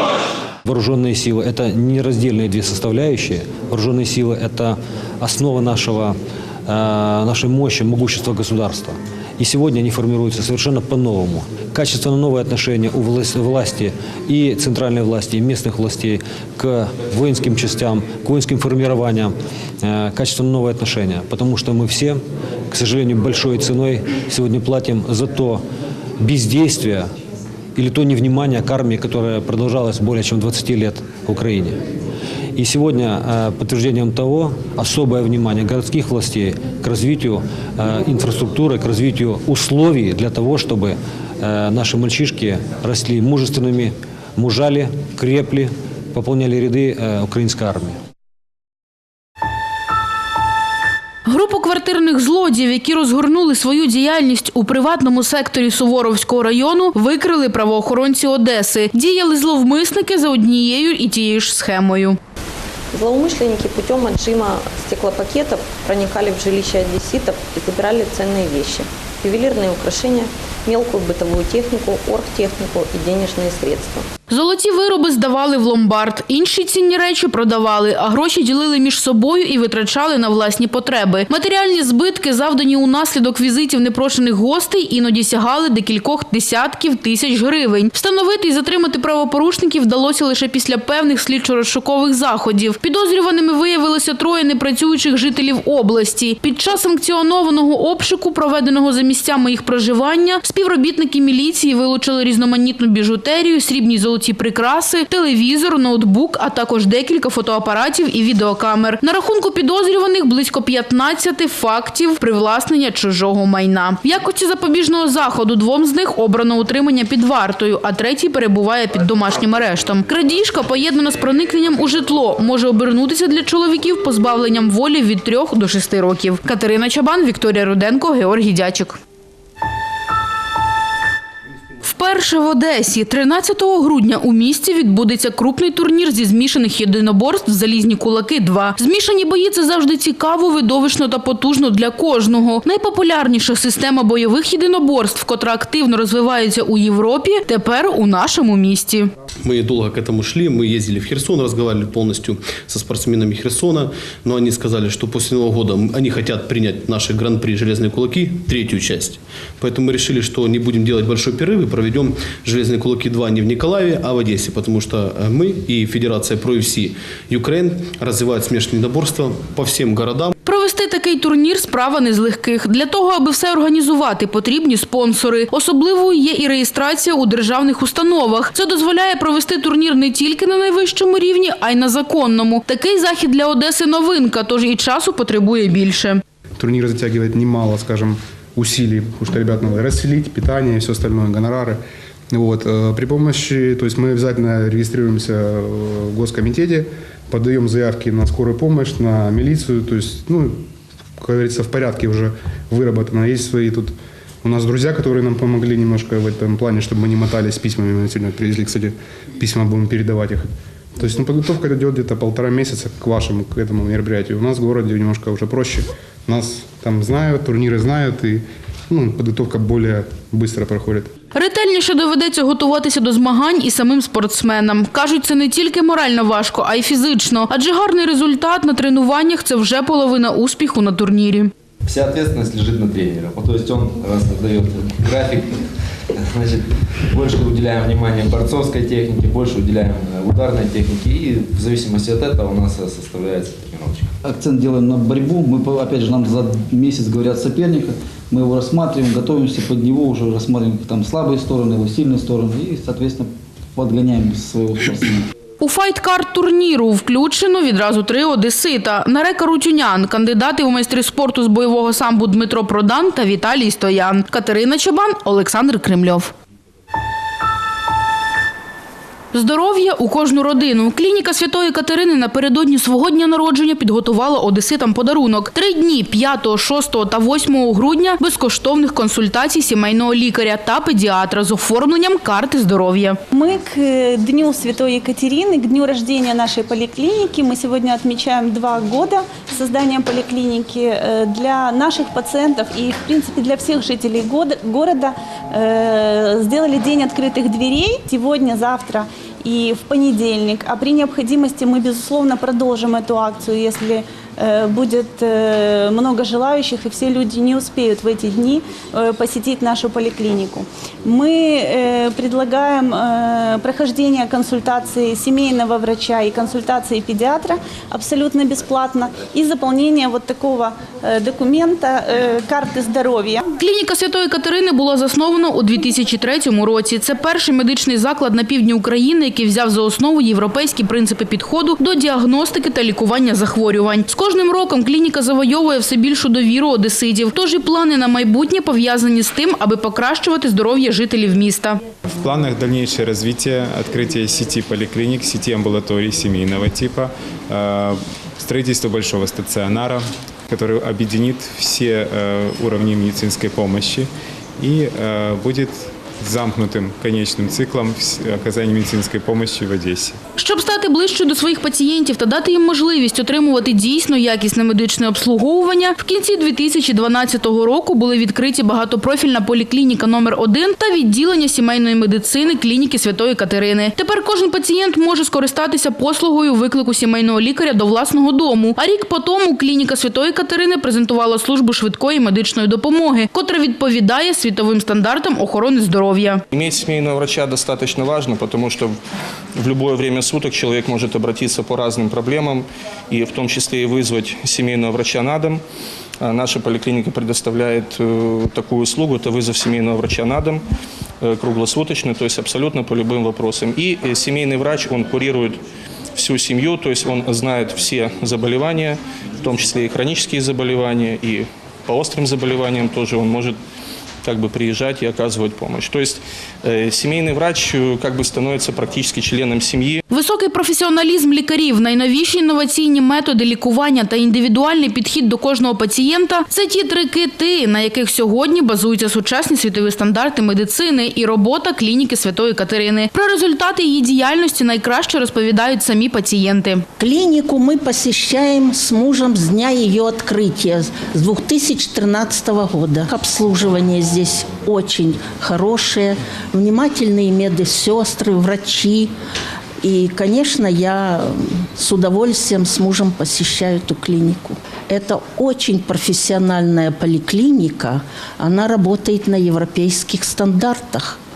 Вооруженные силы – это нераздельные две составляющие. Вооруженные силы – это основа нашего, э, нашей мощи, могущества государства. И сегодня они формируются совершенно по-новому. Качественно новое отношение у власти и центральной власти, и местных властей к воинским частям, к воинским формированиям, е, качественно новое отношение. Потому что мы все, к сожалению, большой ценой сегодня платим за то бездействие или то невнимание к армии, которое продолжалось более чем 20 лет в Украине. И сегодня э, подтверждением того особое внимание городских властей к развитию э, инфраструктуры, к развитию условий для того, чтобы э, наши мальчишки росли мужественными, мужали, крепли, пополняли ряды украинской армии. Групу квартирних злодіїв, які розгорнули свою діяльність у приватному секторі Суворовського району, викрили правоохоронці Одеси. Діяли зловмисники за однією і тією ж схемою. Злоумышленники путем отжима стеклопакетов проникали в жилище одесситов и забирали ценные вещи, ювелирные украшения – мелкую бытовую технику, оргтехнику и денежные средства. Золоті вироби здавали в ломбард, інші цінні речі продавали, а гроші ділили між собою і витрачали на власні потреби. Матеріальні збитки, завдані унаслідок візитів непрошених гостей, іноді сягали декількох десятків тисяч гривень. Встановити і затримати правопорушників вдалося лише після певних слідчо-розшукових заходів. Підозрюваними виявилося троє непрацюючих жителів області. Під час санкціонованого обшуку, проведеного за місцями їх проживання, співробітники міліції вилучили різноманітну біжутерію, срібні золоті прикраси, телевізор, ноутбук, а також декілька фотоапаратів і відеокамер. На рахунку підозрюваних близько 15 фактів привласнення чужого майна. В якості запобіжного заходу двом з них обрано утримання під вартою, а третій перебуває під домашнім арештом. Крадіжка, поєднана з проникненням у житло, може обернутися для чоловіків позбавленням волі від 3 до 6 років. Катерина Чабан, Вікторія Руденко, Георгій Дячик. Вперше в Одесі 13 грудня у місті відбудеться крупний турнір зі змішаних єдиноборств «Залізні кулаки-2». Змішані бої – це завжди цікаво, видовищно та потужно для кожного. Найпопулярніша система бойових єдиноборств, котра активно розвивається у Європі, тепер у нашому місті. Мы долго к этому шли, мы ездили в Херсон, разговаривали полностью со спортсменами Херсона, но они сказали, что после Нового года они хотят принять наши гран-при «Железные кулаки», третью часть. Поэтому мы решили, что не будем делать большой перерыв и проведем «Железные кулаки-2» не в Николаеве, а в Одессе, потому что э, мы и Федерация Pro UFC Украин развивают смешанные доборства по всем городам такий турнір справа не з легких. Для того, аби все організувати, потрібні спонсори. Особливою є і реєстрація у державних установах. Це дозволяє провести турнір не тільки на найвищому рівні, а й на законному. Такий захід для Одеси новинка, тож і часу потребує більше. Турнір затягивает немало, скажем, усилий, потому что ребят надо расселить, питание и все остальное, гонорари. Вот. Э, при помощи, то есть мы обязательно регистрируемся в госкомитете, подаем заявки на скорую помощь, на милицию, то есть, ну, как говорится, в порядке уже выработано. Есть свои тут у нас друзья, которые нам помогли немножко в этом плане, чтобы мы не мотались письмами. Мы сегодня привезли, кстати, письма, будем передавать их. То есть ну, подготовка идет где-то полтора месяца к вашему, к этому мероприятию. У нас в городе немножко уже проще. Нас там знают, турниры знают, и ну, підготовка більш швидко проходить. Ретельніше доведеться готуватися до змагань і самим спортсменам. Кажуть, це не тільки морально важко, а й фізично. Адже гарний результат на тренуваннях – це вже половина успіху на турнірі. Вся ответственность лежит на тренере. Вот, то есть он раз дает график, значит, больше уделяем внимание борцовской технике, больше уделяем э, ударной технике, и в зависимости от этого у нас э, составляется тренировочка. Акцент делаем на борьбу. Мы, опять же, нам за месяц говорят соперника. Мы его рассматриваем, готовимся под него, уже рассматриваем там слабые стороны, его сильные стороны и, соответственно, подгоняем своего спортсмена. У файткарт турніру включено відразу три одесита. Нарека Рутюнян, кандидати у майстри спорту з бойового самбу Дмитро Продан та Віталій Стоян. Катерина Чабан, Олександр Кремльов. Здоров'я у кожну родину. Клініка святої Катерини напередодні свого дня народження підготувала одеситам подарунок. Три дні 5, 6 та 8 грудня безкоштовних консультацій сімейного лікаря та педіатра з оформленням карти здоров'я. Ми к е, дню святої Катерини, к дню рождения нашої поліклініки. Ми сьогодні відмічаємо два роки створення поліклініки э, для наших пацієнтів і в принципі для всіх жителів міста зробили э, день відкритих дверей сьогодні, завтра и в понедельник. А при необходимости мы, безусловно, продолжим эту акцию, если Э, будет э, много желающих, и все люди не успеют в эти дни э, посетить нашу поликлинику. Мы предлагаем прохождение консультации семейного врача и консультации педиатра абсолютно бесплатно и заполнение вот такого документа карты здоров'я. Клініка Святої Катерини була заснована у 2003 році. Це перший медичний заклад на півдні України, який взяв за основу європейські принципи підходу до діагностики та лікування захворювань. З кожним роком клініка завойовує все більшу довіру одесидів. Тож і плани на майбутнє пов'язані з тим, аби покращувати здоров'я жителів міста. В планах дальнейшее развитие, открытие сети поликлиник, сети амбулаторий семейного типа, э, строительство большого стационара, который объединит все э, уровни медицинской помощи и э, будет замкнутым конечным циклом оказания медицинской помощи в Одессе. Щоб стати ближчою до своїх пацієнтів та дати їм можливість отримувати дійсно якісне медичне обслуговування, в кінці 2012 року були відкриті багатопрофільна поліклініка номер 1 та відділення сімейної медицини клініки Святої Катерини. Тепер кожен пацієнт може скористатися послугою виклику сімейного лікаря до власного дому. А рік по тому клініка Святої Катерини презентувала службу швидкої медичної допомоги, котра відповідає світовим стандартам охорони здоров'я. Иметь семейного врача достаточно важно, потому что в любое время суток человек может обратиться по разным проблемам, и в том числе и вызвать семейного врача на дом. А Наша поликлиника предоставляет э, такую услугу, это вызов семейного врача на дом, э, круглосуточно, то есть абсолютно по любым вопросам. И э, семейный врач, он курирует всю семью, то есть он знает все заболевания, в том числе и хронические заболевания, и по острым заболеваниям тоже он может как бы приезжать и оказывать помощь. То есть э, семейный врач э, как бы становится практически членом семьи. Високий професіоналізм лікарів, найновіші інноваційні методи лікування та індивідуальний підхід до кожного пацієнта це ті три кити, на яких сьогодні базуються сучасні світові стандарти медицини і робота клініки Святої Катерини. Про результати її діяльності найкраще розповідають самі пацієнти. Клініку ми посіщаємо з мужем з дня її відкриття з 2013 року. Обслуживання здесь очень хорошие, внимательные медсестры, врачи. И, конечно, я с удовольствием с мужем посещаю эту клинику. Это очень профессиональная поликлиника. Она работает на европейских стандартах.